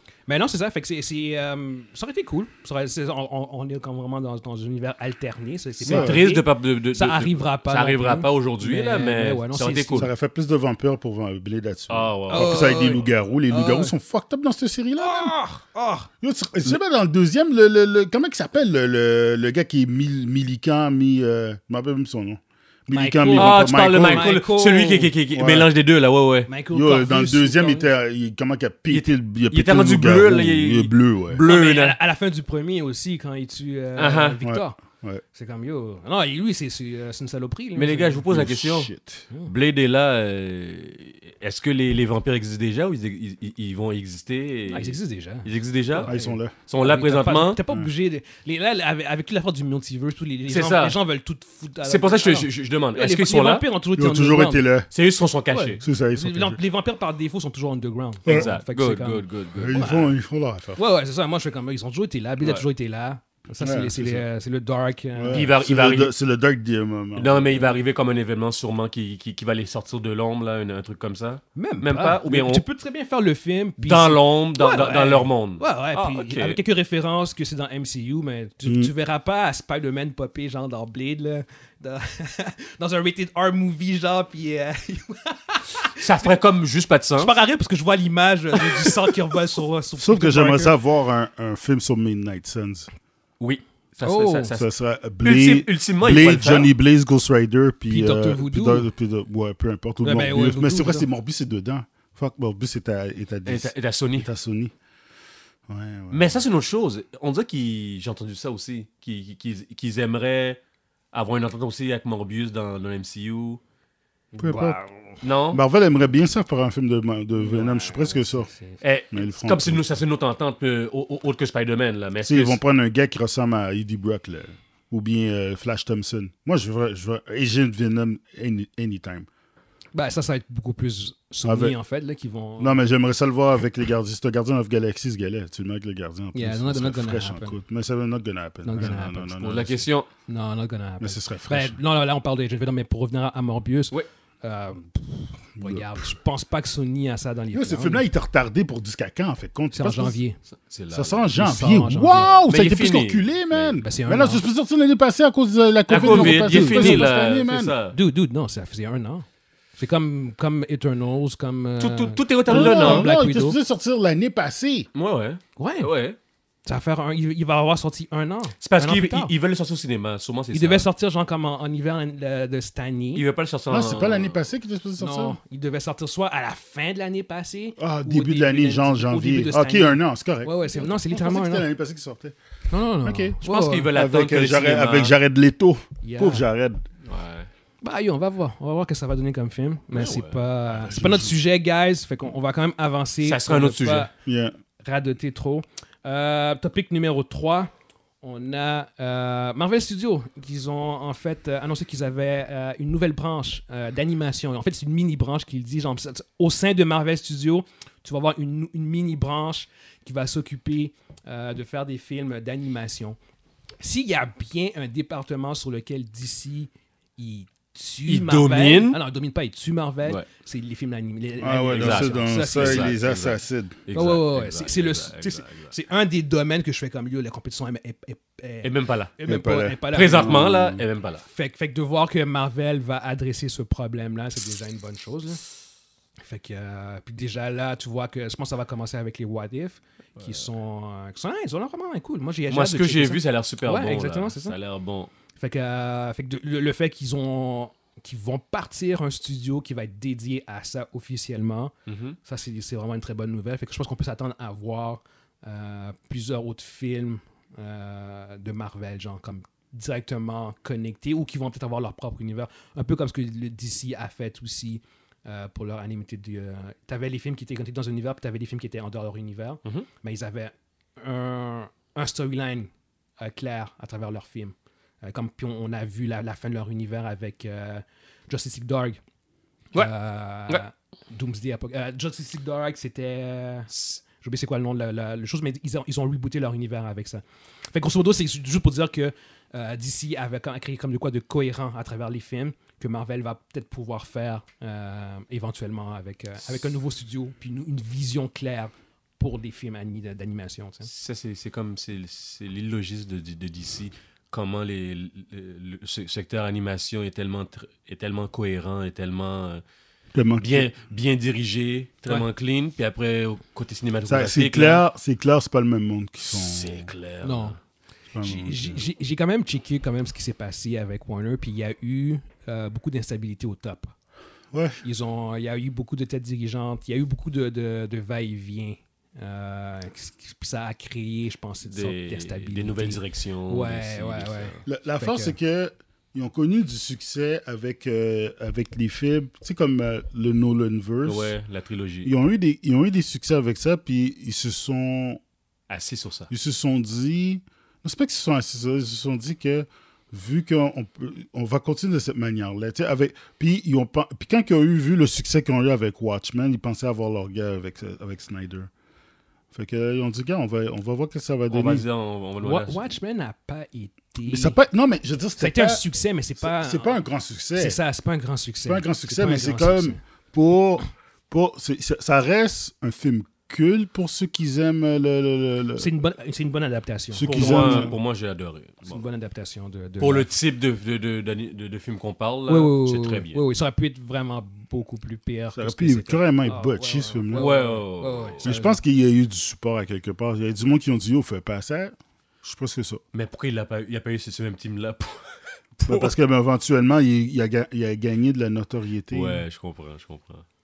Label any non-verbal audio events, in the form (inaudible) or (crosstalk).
Mais non, c'est ça. Fait que c'est, c'est, euh, ça aurait été cool. Ça aurait- c'est- on, on- on est comme vraiment dans, dans un univers alterné. C'est, C'est pas triste de arrivé. pas. de- de- Ça de- de- arrivera pas Ça non arrivera plus. pas aujourd'hui, Mais- là, mais mais ouais, non, ça aurait c'est- été cool. Ça aurait fait plus de vampires pour euh, blé là-dessus. Ah, Ah. ouais. En plus, avec des loups-garous. Les Ah, loups-garous ouais. sont fucked up dans cette série-là. Oh, oh. Yo, tu- Je sais pas, dans le deuxième, le, le- le- comment il s'appelle le, le- le gars qui est mi- milican, mi. euh, je m'en rappelle même son nom. Milican, Michael. mi. Ah, tu parles de Michael. Michael, Michael. celui qui, qui- qui- qui Ouais. mélange des deux, là, ouais, ouais. Michael Yo, dans le Corvus, deuxième, ou il était. il- Comment qu'il a pété le. a il pété était le rendu loup-garou. bleu, là, il- Il est bleu, ouais. Non, mais Bleu, à, la, là. à la fin du premier aussi, quand il tue euh, Uh-huh. Victor. Ouais, ouais. C'est comme yo. Non, et lui, c'est, c'est, euh, c'est une saloperie. là. Mais les gars, je vous pose la Oh, question. shit. Blade est là. euh, Est-ce que les, les vampires existent déjà ou ils, ils- ils vont exister et- Ah, ils existent déjà. Ils existent déjà Ah, ils sont là. Ils sont là T'as présentement. pas- T'es pas obligé. de- les, là, avec, avec toute l'affaire du multiverse, tous les, les C'est gens, ça. les gens veulent tout foutre. à la- C'est pour ça que Ah, je, non. je- je- je demande. Ouais, Est-ce les- qu'ils sont les là vampires ont toujours été Ils ont toujours underground. été là. C'est eux qui se sont cachés. C'est ça, ils sont Les, toujours- les vampires, par défaut, sont toujours underground. Exact. Fait que c'est Good, comme- good, good, good. Ils font ils font leur affaire. Ouais, ouais, c'est ça. Moi, je fais comme eux. Ils ont toujours été là. Bill a Ouais. toujours été là. Ça, c'est Ouais, les- c'est c'est les, euh, c'est le dark. euh, Puis il va- C'est il va le- arriver- C'est le Dark Diamond. Non, mais il va arriver comme un événement sûrement qui, qui, qui va les sortir de l'ombre, là, un, un truc comme ça. Même, Même pas, ou bien on- Tu peux très bien faire le film. puis Dans c'est- l'ombre, dans, Ouais, dans- ouais. dans leur monde. Ouais, ouais, Ah, puis ok. avec quelques références que c'est dans MCU, mais tu, Mm. tu verras pas Spider-Man popper genre dans Blade, là, dans, (laughs) dans un rated R movie, genre, puis euh, Ça ferait comme juste pas de sens. je m'en rire parce que je vois l'image euh, du sang qui revole sur, sur (laughs) Sauf que Peter j'aimerais Parker. ça voir un, un film sur Midnight Suns. Oui. Ça, Oh. ça, ça, ça- Ça serait Blade, Ultime- ultimement, il faut le Blade faire. Johnny Blaze, Ghost Rider, puis. Puis Dr. euh, Voodoo. puis Dr- puis Dr- ouais, peu importe. ou Ouais, ben, Morbius. ouais, Voodoo, mais c'est vrai, ça. c'est Morbus, c'est dedans. Fuck, Morbus est à, est à, Et 10, ta- et ta Sony. est à Sony. Ouais, ouais. Mais ça, c'est une autre chose. On dirait qu'ils. J'ai entendu ça aussi. Qu'ils qu'ils- qu'ils aimeraient avoir une entente aussi avec Morbius dans, dans MCU. Peu importe. Non? Marvel aimerait bien ça faire un film de, de Venom, je suis presque sûr. Eh, Mais ils le feront comme pas. c'est une, ça, c'est une autre entente euh, au- au- autre que Spider-Man. là. Mais Tu sais, est-ce ils que vont prendre un gars qui ressemble à Eddie Brock, là, ou bien euh, Flash Thompson. Moi, je veux, je veux Agent Venom any- anytime. Ben, ça, ça va être beaucoup plus Sony, Avec- en fait, là, qui vont. Non, mais j'aimerais ça le voir avec les gardiens. C'est un gardien of Galaxy, ce gars-là. Tu le mets avec le gardien. En plus. Yeah, Ça not- serait not gonna fraîche en happen. coûte. Mais ça va not gonna happen. Not gonna happen, je je pose la question. Non, not gonna happen. Mais ce serait Ben, fraîche. non, là, là, on parle de Agent Venom, mais pour revenir à, à Morbius. Ouais. euh, pff, regarde, je pense pas que Sony a ça dans les Yo, ce plans, film-là, mais il était retardé pour jusqu'à quand, en fait? Compte, C'est en Parce que janvier. Ça, c'est là, Ça là. sort en sort en janvier. janvier. Waouh! Mais Ça a il été est plus fini. reculé, man! Ben, c'est un Mais là, an. c'est supposé sortir l'année passée à cause de la La COVID. COVID, ils l'ont pas il est passé. C'est fini, pas cette là. année, C'est man. ça. Dude, dude, non, ça faisait un an. C'est comme, comme Eternals, comme. euh, Tout, tout- tout est Non, retardé là, non, non? Black non, il était Widow. supposé sortir l'année passée. Ouais, ouais. Ouais. Ouais. Ça va faire un- il, il va avoir sorti un an. C'est parce Un an qu'ils plus tard. ils- ils veulent le sortir au cinéma, sûrement c'est Il ça. devait sortir genre comme en, en hiver euh, de cette année. Ils veulent pas le sortir Non, en- c'est pas l'année passée qu'il était supposé Non, sortir? il devait sortir soit à la fin de l'année passée. Ah, ou au début de l'année, genre au début janvier. Ah, de cette Ok, année. un an, c'est correct. Ouais, ouais, c'est- non, c'est Je pensais littéralement que un C'était an. l'année passée qu'il sortait. Non, non, non. Ok. Ouais, Je Je pense ouais. qu'ils veulent attendre Avec que le euh, Jared- cinéma- avec Jared Leto. Yeah. Pauvre Jared. Ouais. Bah, yo, on va voir. On va voir que ça va donner comme film. Mais Ouais, c'est ouais. Ah, pas c'est pas notre sujet, guys. Fait qu'on on va quand même avancer. Ça sera pour un ne autre sujet. pas Yeah. Radoter trop. Euh, topic numéro 3. On a euh, Marvel Studios qui ont en fait euh, annoncé qu'ils avaient euh, une nouvelle branche euh, d'animation. En fait, c'est une mini branche qu'ils disent genre, c'est- au sein de Marvel Studios, tu vas avoir une, une mini branche qui va s'occuper euh, de faire des films d'animation. S'il y a bien un département sur lequel DC il tue Il Marvel, domine. Ah non, il domine pas, il tue Marvel, Ouais. c'est les films d'animation. Ah ouais, dans Exact. ça, dans Ça, c'est ça, il exact, les exact. assassine. Ouais, ouais, ouais, ouais. Exact, C'est- c'est le- exact, tu sais, exact, exact. C'est un des domaines que je fais comme yo, la compétition est, est- est- est- Et même pas là. est même est pas pas, là. est pas là. Présentement, là, et même pas là. Fait, que- fait que de voir que Marvel va adresser ce problème-là, c'est déjà une bonne chose. là. Fait que, euh, puis déjà là, tu vois que je pense que ça va commencer avec les What If qui sont. euh, qui sont, hey, ils ont l'air vraiment cool. Moi, j'ai Moi, hâte ce de que checker j'ai ça. vu, ça a l'air super Ouais, bon. là. exactement, c'est ça. Ça a l'air bon. Fait que, euh, fait que de- le, le fait qu'ils ont qu'ils vont partir un studio qui va être dédié à ça officiellement, Mhm. ça c'est c'est vraiment une très bonne nouvelle. Fait que je pense qu'on peut s'attendre à voir euh, plusieurs autres films euh, de Marvel, genre comme directement connectés ou qui vont peut-être avoir leur propre univers, un peu comme ce que le DC a fait aussi. euh, pour leur animité de... t'avais les films qui étaient connectés dans un univers, puis t'avais les films qui étaient en dehors de leur univers. Mhm. Mais ils avaient un, un storyline euh, clair à travers leurs films. Euh, comme puis on, on a vu la, la fin de leur univers avec euh, Justice League Dark. Ouais. Euh, Ouais. Doomsday Apoc- euh, Justice League Dark, c'était. euh, J'ai oublié c'est quoi le nom de la, la- la chose, mais ils ont, ils ont rebooté leur univers avec ça. Fait grosso modo, c'est juste pour dire que euh, DC avait quand- créé comme de quoi de cohérent à travers les films que Marvel va peut-être pouvoir faire euh, éventuellement avec, euh, avec un nouveau studio, puis une, une vision claire pour des films ani- d'animation. tu sais. Ça, c'est c'est comme c'est c'est l'illogisme de, de, de DC. Comment les, le, le- le secteur animation est tellement, tr- est tellement cohérent, est tellement euh, Tellement- bien, bien dirigé, tellement clean. Puis après, au côté Ça, cinématographique. Bah, C'est là, clair, c'est clair, c'est pas le même monde qui sont. C'est clair. Non. c'est pas le même J'ai- monde. J'ai j'ai- j'ai quand même checké quand même ce qui s'est passé avec Warner, puis il y a eu euh, beaucoup d'instabilité au top. Ouais. Ils ont, il y a eu beaucoup de têtes dirigeantes, il y a eu beaucoup de, de, de va-et-vient. Euh, puis ça a créé, je pense, une sorte Des, d'instabilité. des nouvelles directions. Ouais, des ci, des ouais, ça. ouais. La, la Fait force, que- c'est que ils ont connu du succès avec, euh, avec les films, tu sais, comme euh, le Nolanverse. Ouais, la trilogie. Ils ont, eu des, ils ont eu des succès avec ça, puis ils se sont, Assez sur ça. ils se sont dit. Non, c'est pas qu'ils se sont assis sur ça, ils se sont dit que vu qu'on on peut- on va continuer de cette manière-là. tu sais, avec- Puis, ils ont pas- puis quand ils ont eu vu le succès qu'ils ont eu avec Watchmen, ils pensaient avoir leur gars avec, avec Snyder. Fait que, euh, ils ont dit, gars, on va, on va voir que ça va On va, donner. dire, on, on va le Wa- voir. Watchmen n'a pas été. Mais ça peut être- Non, mais je veux dire, Ça a c'était été un pas- succès, mais c'est C'est pas. c'est pas un grand succès. C'est ça, c'est pas un grand succès. C'est pas un grand succès, pas un mais c'est grand quand succès. même pour. pour c'est- c'est- ça reste un film culte pour ceux qui aiment le. le- le- le- C'est une bonne, c'est une bonne adaptation. Ceux Pour Pour qu'ils moi, moi, aiment. pour moi, j'ai adoré. C'est Bon. une bonne adaptation de. de Pour le type de, de, de, d'ani- de- de film qu'on parle, là, Oui, oui, c'est oui, très oui. bien. Oui, oui, ça aurait pu être vraiment beaucoup plus pire. Ça que aurait ce que pu c'était. carrément être Ah, botché, ce film-là. Ouais, ouais, ouais, ouais. Mais je pense qu'il y a eu du support à quelque part. Il y a du monde qui ont dit Yo, fais pas ça. Je pense que ça. Mais pourquoi il n'a pas, eu- il a pas eu ce, ce même team-là pour- Ben, parce que ben, éventuellement, il, il a, ga- il a gagné de la notoriété. Ouais, je comprends, je comprends.